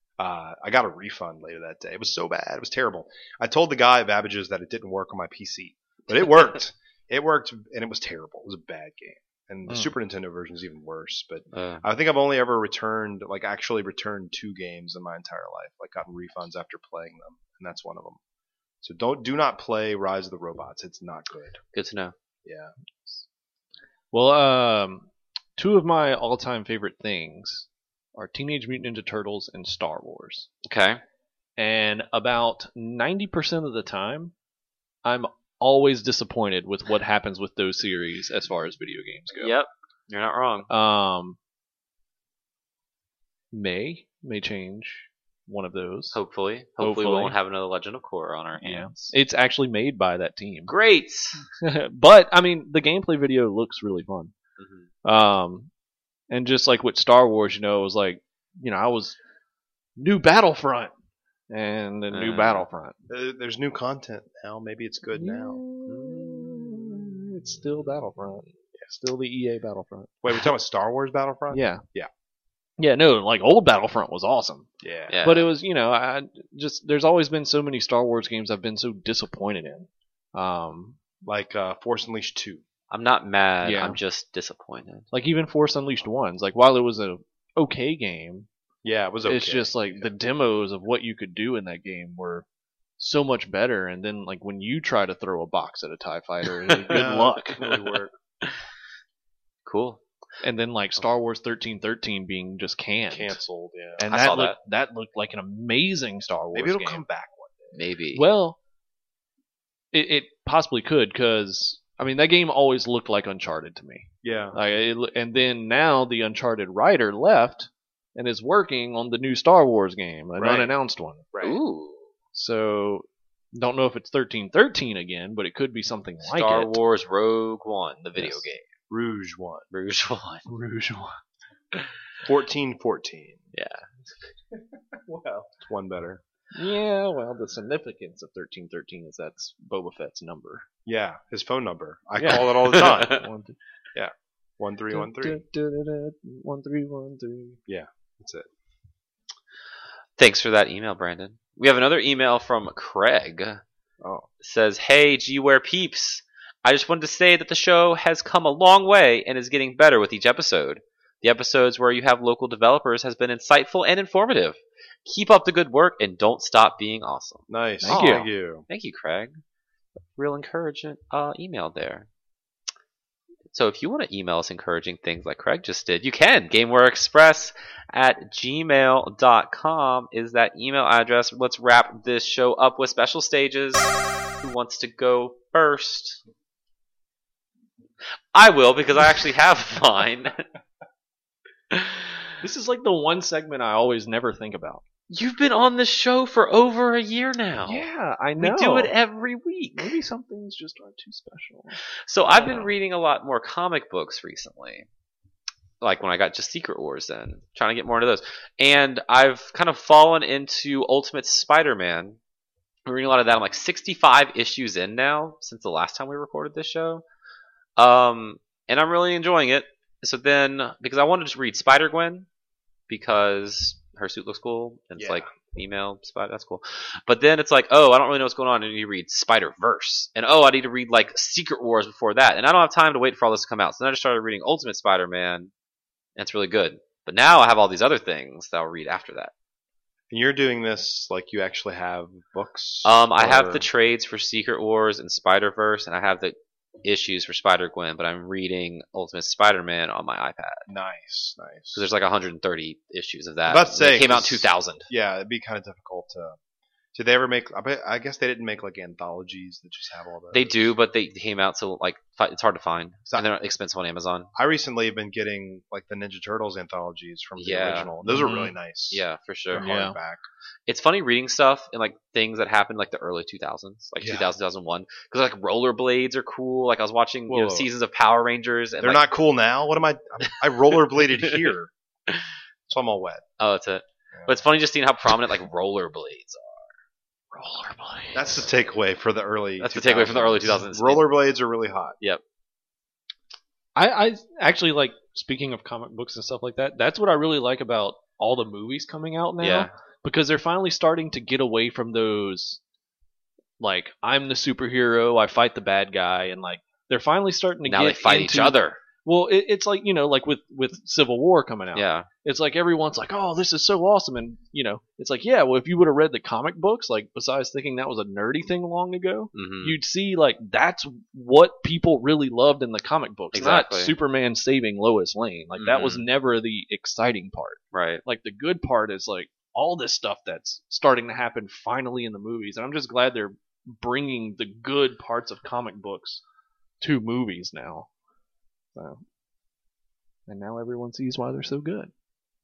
Uh, I got a refund later that day. It was so bad. It was terrible. I told the guy at Babbage's that it didn't work on my PC, but it worked. it worked, and it was terrible. It was a bad game. And the Hmm. Super Nintendo version is even worse, but Uh, I think I've only ever returned, like actually returned two games in my entire life, like gotten refunds after playing them, and that's one of them. So don't do not play Rise of the Robots. It's not good. good to know. Yeah. Well, um, two of my all-time favorite things are Teenage Mutant Ninja Turtles and Star Wars. Okay. And about 90% of the time, I'm always disappointed with what happens with those series as far as video games go. Yep. You're not wrong. Um, may may change one of those. Hopefully. Hopefully, we Hopefully. won't have another Legend of Korra on our Yeah. hands. It's actually made by that team. Great. Mm-hmm. but I mean, the gameplay video looks really fun. Mhm. Um, And just like with Star Wars, you know, it was like, you know, I was new Battlefront and the new Uh. Battlefront. Uh, there's new content now. Maybe it's good now. now. It's still Battlefront. Still the EA Battlefront. Wait, we're talking about Star Wars Battlefront? Yeah. Yeah. Yeah, no, like old Battlefront was awesome. Yeah. Yeah. But it was, you know, I just there's always been so many Star Wars games I've been so disappointed in. Um Like uh, Force Unleashed 2. I'm not mad. Yeah. I'm just disappointed. like even Force Unleashed ones, like while it was a okay game, Yeah, it was it's just like the demos of what you could do in that game were so much better. And then like when you try to throw a box at a Tie Fighter, good Yeah, luck. it really worked. Cool. And then like Star Wars thirteen thirteen being just canned. Canceled, yeah. And I that saw looked that. looked like an amazing Star Wars Maybe it'll game. come back one Maybe. Well, it, it possibly could because I mean that game always looked like Uncharted to me. day. Yeah. Like, it, lo- and then now the Uncharted writer left and is working on the new Star Wars game, an Right. unannounced one. Right. Ooh. So don't know if it's thirteen thirteen again, but it could be something like Star it. Wars Rogue One, the video Yes. game. Rouge 1. Rouge One. Rouge One. 14 14. Yeah. well, it's one better. Yeah, well, the significance of thirteen thirteen is that's Boba Fett's number. Yeah, his phone number. I Yeah. call it all the time. One, two, 1313. da, da, da, da, one, three, one, three. That's it. Thanks for that email, Brandon. We have another email from Craig. Oh. says, "Hey, Gware peeps, I just wanted to say that the show has come a long way and is getting better with each episode. The episodes where you have local developers has been insightful and informative. Keep up the good work and don't stop being awesome." Nice. Aw. Thank you. Thank you. Thank you, Craig. Real encouraging uh, email there. So if you want to email us encouraging things like Craig just did, you can. GamewareExpress at gmail.com is that email address. Let's wrap this show up with special stages. Who wants to go first? I will because I actually have mine. This is like the one segment I always never think about. You've been on this show for over a year now. Yeah, I We know. do it every week. Maybe some things just aren't too special. So I've been reading a lot more comic books recently. Like when I got just Secret Wars then, trying to get more into those. And I've kind of fallen into Ultimate Spider-Man. I'm reading a lot of that. I'm like 65 issues in now since the last time we recorded this show. Um, and I'm really enjoying it. So then, because I wanted to read Spider-Gwen because her suit looks cool and it's Yeah. like female spider that's cool but then it's like oh i don't really know what's going on and you read spider verse and oh i need to read like secret wars before that and i don't have time to wait for all this to come out so then i just started reading ultimate spider-man and it's really good but now i have all these other things that i'll read after that And you're doing this like you actually have books? um i have or- the trades for secret wars and spider verse and i have the issues for spider-gwen but i'm reading ultimate spider-man on my ipad nice, nice. because there's like 130 issues of that About to say, it came out in 'cause- 2000 yeah, it'd be kind of difficult to. Did they ever make? I, bet, I guess they didn't make like anthologies that just have all those. they do but they came out so like fi- it's hard to find So- and they're expensive on amazon I recently have been getting like the Ninja Turtles anthologies from the Yeah. Mm-hmm. original. Those Mhm. are really nice. yeah for sure They're Yeah. hardback. it's funny reading stuff and like things that happened like the early 2000s like Yeah. 2000 2001 because like rollerblades are cool like i was watching you Whoa. know, seasons of power rangers and They're like, not cool now. What am I? I rollerbladed here, so I'm all wet. oh that's it but it's funny just seeing how prominent like rollerblades are rollerblades That's the takeaway for the early. That's the takeaway from the early 2000s. Rollerblades are really hot. I, I actually like speaking of comic books and stuff like that. That's what I really like about all the movies coming out now. Yeah. Because they're finally starting to get away from those, like I'm the superhero, I fight the bad guy, and like they're finally starting to now get they fight each into- other Well, it, it's like you know, like with with Civil War coming out. yeah It's like everyone's like, "Oh, this is so awesome," and you know, it's like, yeah, well, if you would have read the comic books, like besides thinking that was a nerdy thing long ago, Mm. hmm you'd see like that's what people really loved in the comic books, Exactly. not Superman saving Lois Lane. Like that was Mm-hmm. Mhm. never the exciting part. right Like the good part is like all this stuff that's starting to happen finally in the movies, and I'm just glad they're bringing the good parts of comic books to movies now. So, and now everyone sees why they're so good.